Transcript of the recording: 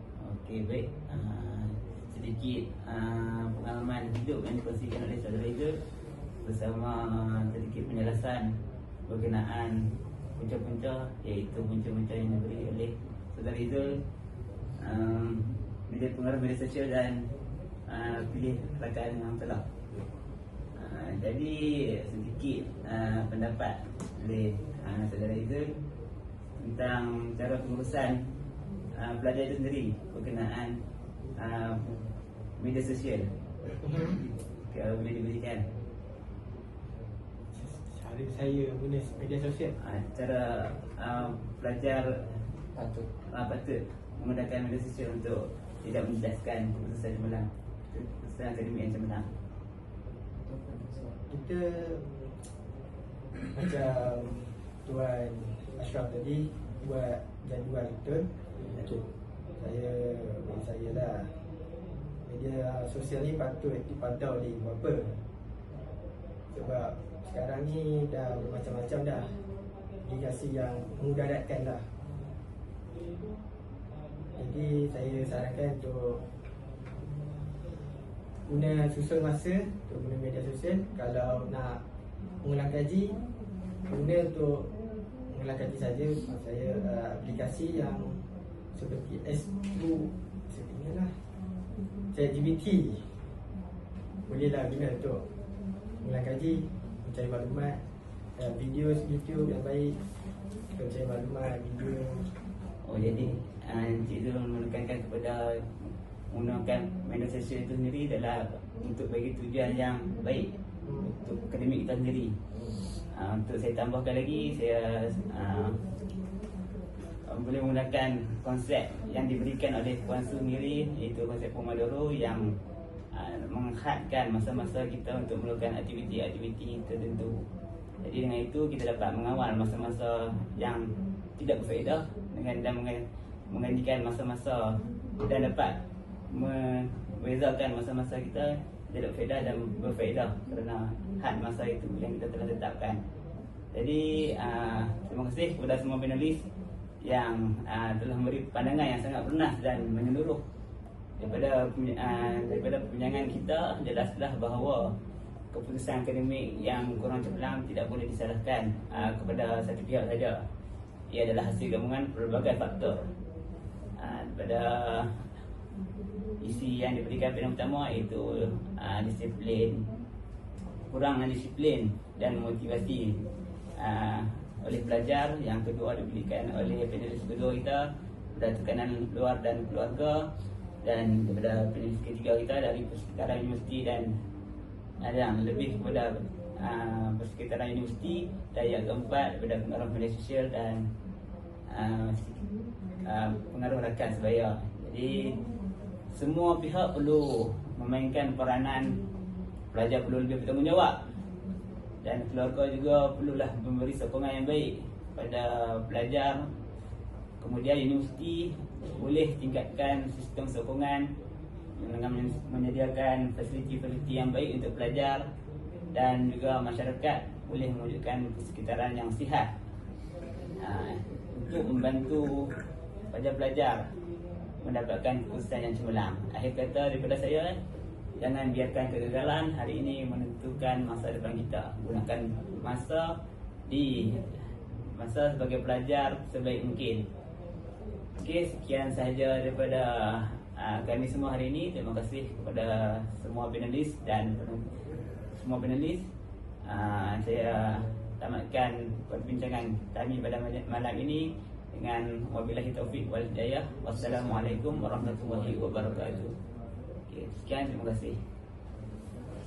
Okey, baik. Uh, sedikit uh, pengalaman hidup yang dikongsikan oleh saudara Izul bersama sedikit penjelasan berkenaan punca-punca iaitu punca-punca yang diberi oleh saudara Izul um, media pengaruh media sosial dan uh, pilih rakan yang telah uh, jadi sedikit uh, pendapat oleh uh, saudara Izul tentang cara pengurusan uh, pelajar itu sendiri berkenaan uh, media sosial. Kalau boleh diberikan Cara saya guna media sosial. Uh, cara uh, pelajar Patut. Uh, patut menggunakan media sosial untuk tidak menjelaskan keputusan cemerlang keputusan akademik yang cemerlang Kita Macam Tuan Ashraf tadi Buat jadual betul Betul. Saya Bagi saya lah Media sosial ni patut dipantau oleh ibu bapa. Sebab sekarang ni dah bermacam-macam dah. Aplikasi yang memudaratkan lah. Jadi saya sarankan untuk Guna susun masa Untuk guna media sosial. Kalau nak mengulang kaji Guna untuk mengulang kaji saja. Saya uh, aplikasi yang Seperti S2 Saya tinggal lah ChatGPT Bolehlah guna untuk Mengulang kaji Mencari maklumat uh, Video YouTube yang baik Untuk mencari maklumat Video. Oh jadi uh, Encik Zul menekankan kepada menggunakan media sosial itu sendiri adalah untuk bagi tujuan yang baik untuk akademik kita sendiri. Uh, untuk saya tambahkan lagi saya uh, boleh menggunakan konsep yang diberikan oleh Puan Su sendiri iaitu konsep Pomodoro yang uh, menghadkan masa-masa kita untuk melakukan aktiviti-aktiviti tertentu. Jadi dengan itu kita dapat mengawal masa-masa yang tidak berfaedah dengan dan menggantikan masa-masa dan dapat membezakan masa-masa kita tidak berfaedah dan berfaedah kerana had masa itu yang kita telah tetapkan. Jadi uh, terima kasih kepada semua panelis yang uh, telah memberi pandangan yang sangat bernas dan menyeluruh daripada uh, daripada perbincangan kita jelaslah bahawa keputusan akademik yang kurang cemerlang tidak boleh disalahkan uh, kepada satu pihak saja. Ia adalah hasil gabungan pelbagai faktor. Uh, daripada isi yang diberikan pilihan pertama iaitu uh, disiplin kurang disiplin dan motivasi uh, oleh pelajar yang kedua diberikan oleh panelis kedua kita dari tekanan luar dan keluarga dan daripada panelis ketiga kita dari persekitaran universiti dan ada yang lebih kepada uh, persekitaran universiti dan yang keempat daripada pengaruh media sosial dan uh, uh, pengaruh rakan sebaya. Jadi semua pihak perlu memainkan peranan pelajar perlu lebih bertanggungjawab dan keluarga juga perlulah memberi sokongan yang baik pada pelajar kemudian universiti boleh tingkatkan sistem sokongan dengan menyediakan fasiliti-fasiliti yang baik untuk pelajar dan juga masyarakat boleh mewujudkan persekitaran yang sihat ha, untuk membantu pelajar-pelajar mendapatkan keputusan yang cemerlang. Akhir kata daripada saya, jangan biarkan kegagalan hari ini menentukan masa depan kita. Gunakan masa di masa sebagai pelajar sebaik mungkin. Okey, sekian sahaja daripada uh, kami semua hari ini. Terima kasih kepada semua panelis dan semua panelis. Uh, saya tamatkan perbincangan kami pada malam ini dengan wabillahi taufik wal hidayah. Wassalamualaikum warahmatullahi wabarakatuh. Okey, sekian terima kasih.